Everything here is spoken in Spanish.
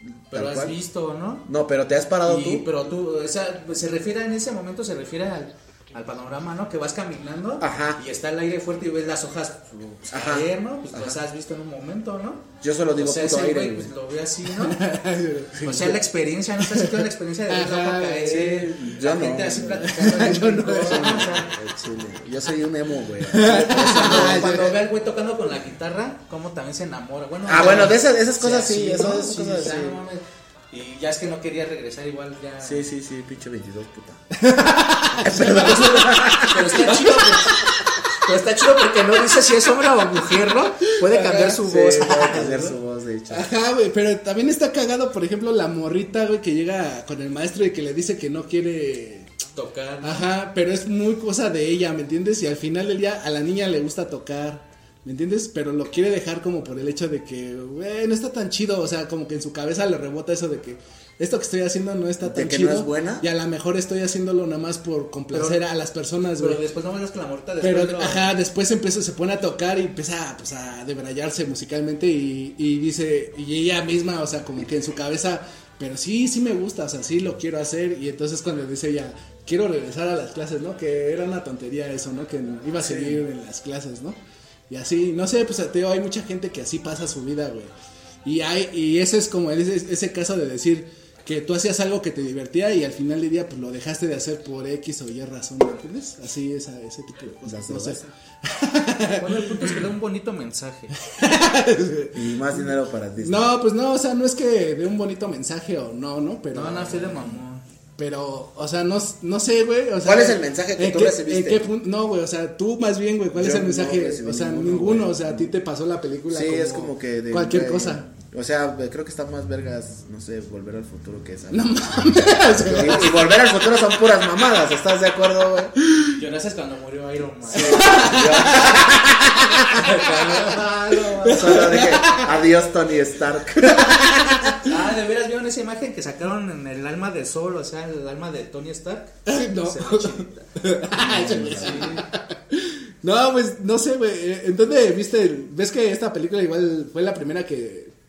pero Tal has cual. visto, ¿no? No, pero te has parado Y- tú. Pero tú, o sea, pues, se refiere en ese momento, se refiere al, al panorama, ¿no? Que vas caminando Ajá. y está el aire fuerte y ves las hojas pues, Ajá. caer, ¿no? Pues las Ajá. has visto en un momento, ¿no? Yo solo digo o sea, puto ese aire, güey, güey. pues, lo ve así, ¿no? o sea, la experiencia, ¿no? Estás sintiendo la experiencia de ver la hoja Ajá, caer, sí, la yo no. gente así platicando. en el Yo no. rincón, o sea, Al chile. Yo soy un emo, güey. cuando, cuando ve al güey tocando con la guitarra, cómo también se enamora. Bueno, Ah, bueno, de esas, esas cosas sí, así, esas, ¿no? esas Sí, cosas o sea, sí. no mames. Y ya es que no quería regresar igual ya. Sí, sí, sí, pinche 22, puta. Pero está chido. porque- Pero está chido porque no dice si es hombre o mujer, ¿no? Puede cambiar su Sí, voz. voy a cambiar su voz, de hecho. Ajá, güey, pero también está cagado, por ejemplo, la morrita, güey, que llega con el maestro y que le dice que no quiere... Tocar. ¿no? Ajá, pero es muy cosa de ella, ¿me entiendes? Y al final del día a la niña le gusta tocar, ¿me entiendes? Pero lo quiere dejar como por el hecho de que, güey, no está tan chido, o sea, como que en su cabeza le rebota eso de que esto que estoy haciendo no está ¿De tan que no chido. es buena? Y a lo mejor estoy haciéndolo nada más por complacer Pero- a las personas, Pero güey. después no me digas que la morta después. Pero, lo- ajá, después empieza, se pone a tocar y empieza pues, a debrayarse musicalmente y, y dice, y ella misma, o sea, como que en su cabeza, pero sí, sí me gusta, o sea, sí lo quiero hacer. Y entonces cuando dice ella, quiero regresar a las clases, ¿no? Que era una tontería eso, ¿no? Que iba a seguir en las clases, ¿no? Y así, no sé, pues te digo, hay mucha gente que así pasa su vida, güey. Y, hay, y ese es como ese, ese caso de decir que tú hacías algo que te divertía y al final del día pues lo dejaste de hacer por X o Y razón, ¿me entiendes? Así esa, ese tipo de cosas. Las No sé. drogas. Bueno, el punto es que le da un bonito mensaje. Y más dinero para Disney. No, pues no, o sea, no es que dé un bonito mensaje o no, ¿no? Pero, No, no, estoy de mamón. pero o sea, no, no sé, güey. O sea, ¿Cuál es el mensaje que ¿en tú qué- recibiste? en qué punto? No, güey, o sea, tú más bien, güey, ¿cuál Yo es el no mensaje? recibí o sea, ninguno, ninguno, güey. o sea, a ti te pasó la película. Sí, es como que de Cualquier güey, cosa. O sea, creo que está más vergas, no sé, volver al futuro que esa. No mames, güey. Y, y volver al futuro son puras mamadas, ¿estás de acuerdo, güey? Lloraste cuando murió Iron Man. Solo dije, adiós Tony Stark. Ah, de veras vieron esa imagen que sacaron en el alma de Sol, o sea, el alma de Tony Stark. No. Se ve chidita. No, pues no sé, güey. eh, ¿En dónde viste? el- ¿Ves que esta película igual fue la primera que.